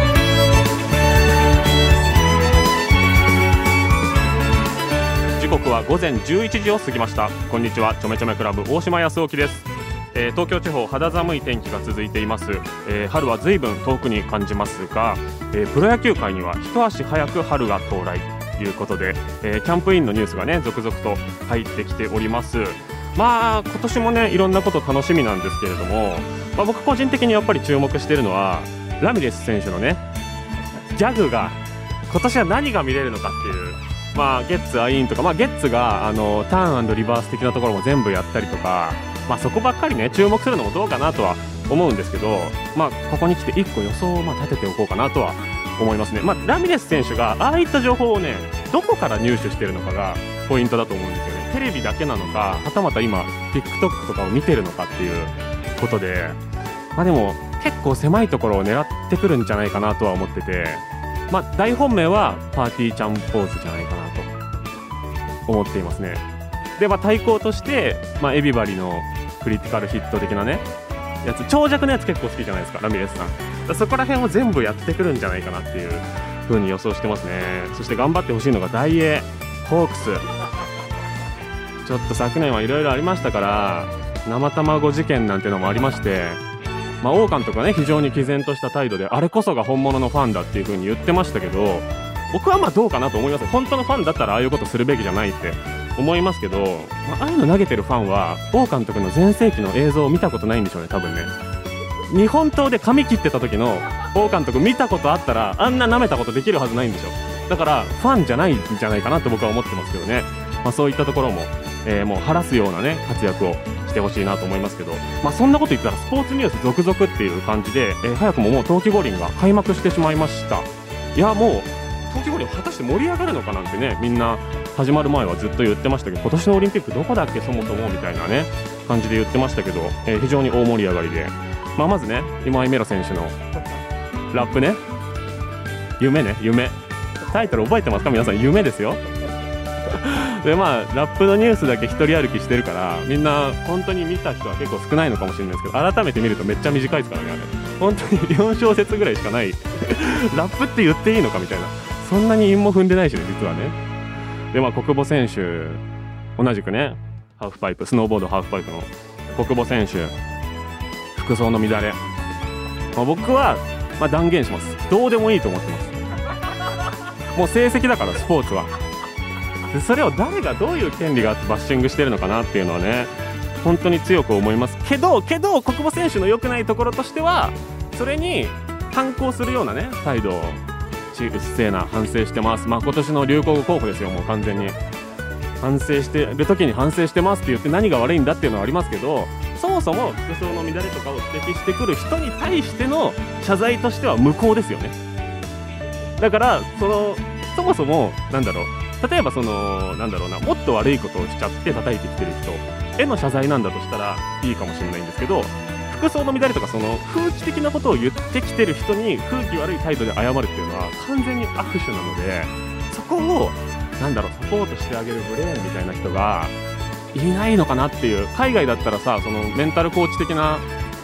時刻は午前11時を過ぎました。こんにちは、ちょめちょめクラブ大島康之です。えー東京地方肌寒い天気が続いています、えー春は随分遠くに感じますが、えープロ野球界には一足早く春が到来ということで、えーキャンプインのニュースがね続々と入ってきておりますまあ今年もねいろんなこと楽しみなんですけれども、まあ、僕個人的にやっぱり注目しているのはラミレス選手のねギャグが今年は何が見れるのかっていうまあゲッツアイーンとか、まあ、ゲッツがあのターンリバース的なところも全部やったりとかまあ、そこばっかりね注目するのもどうかなとは思うんですけど、まあ、ここに来て1個予想をまあ立てておこうかなとは思いますね、まあ、ラミレス選手がああいった情報をねどこから入手してるのかがポイントだと思うんですよねテレビだけなのかはたまた今 TikTok とかを見てるのかっていうことで、まあ、でも結構狭いところを狙ってくるんじゃないかなとは思ってて、まあ、大本命はパーティーちゃんポーズじゃないかなと思っていますねで、まあ、対抗として、まあ、エビバリのクリティカルヒット的なねやつ長尺のやつ結構好きじゃないですかラミレスさんだからそこら辺を全部やってくるんじゃないかなっていう風に予想してますねそして頑張ってほしいのが大英ホークスちょっと昨年はいろいろありましたから生卵事件なんてのもありましてまあ王監督はね非常に毅然とした態度であれこそが本物のファンだっていう風に言ってましたけど僕はまあどうかなと思います本当のファンだったらああいうことするべきじゃないって思いますけど、まあ、ああいうの投げてるファンは王監督の全盛期の映像を見たことないんでしょうね多分ね日本刀で髪切ってた時の王監督見たことあったらあんな舐めたことできるはずないんでしょだからファンじゃないんじゃないかなと僕は思ってますけどね、まあ、そういったところも、えーもう晴らすようなね活躍をしてほしいなと思いますけど、まあ、そんなこと言ったらスポーツニュース続々っていう感じで、えー早くももう冬季五輪が開幕してしまいましたいやもう冬季五輪果たして盛り上がるのかなんてねみんな始まる前はずっと言ってましたけど今年のオリンピックどこだっけそもそもみたいなね感じで言ってましたけど、えー非常に大盛り上がりで、まあ、まずね今井メロ選手のラップね夢ね夢タイトル覚えてますか皆さん夢ですよ でまあラップのニュースだけ一人歩きしてるからみんな本当に見た人は結構少ないのかもしれないですけど改めて見るとめっちゃ短いですからねあれ本当に4小節ぐらいしかない ラップって言っていいのかみたいなそんなに韻も踏んでないしね実はねでまあ国母選手同じくねハーフパイプスノーボードハーフパイプの国母選手服装の乱れ、まあ、僕は、まあ、断言しますどうでもいいと思ってますもう成績だからスポーツはでそれを誰がどういう権利があってバッシングしてるのかなっていうのはね本当に強く思いますけどけど国母選手の良くないところとしてはそれに反抗するようなね態度をちうっせえな反省してますまあ今年の流行語候補ですよもう完全に反省してる時に反省してますって言って何が悪いんだっていうのはありますけどそもそも服装の乱れとかを指摘してくる人に対しての謝罪としては無効ですよねだからそのそもそもなんだろう例えばそのなんだろうなもっと悪いことをしちゃって叩いてきてる人への謝罪なんだとしたらいいかもしれないんですけど服装の乱れとかその風紀的なことを言ってきてる人に風紀悪い態度で謝るっていうのは完全に握手なのでそこをなんだろうサポートしてあげるブレーンみたいな人がいないのかなっていう海外だったらさそのメンタルコーチ的な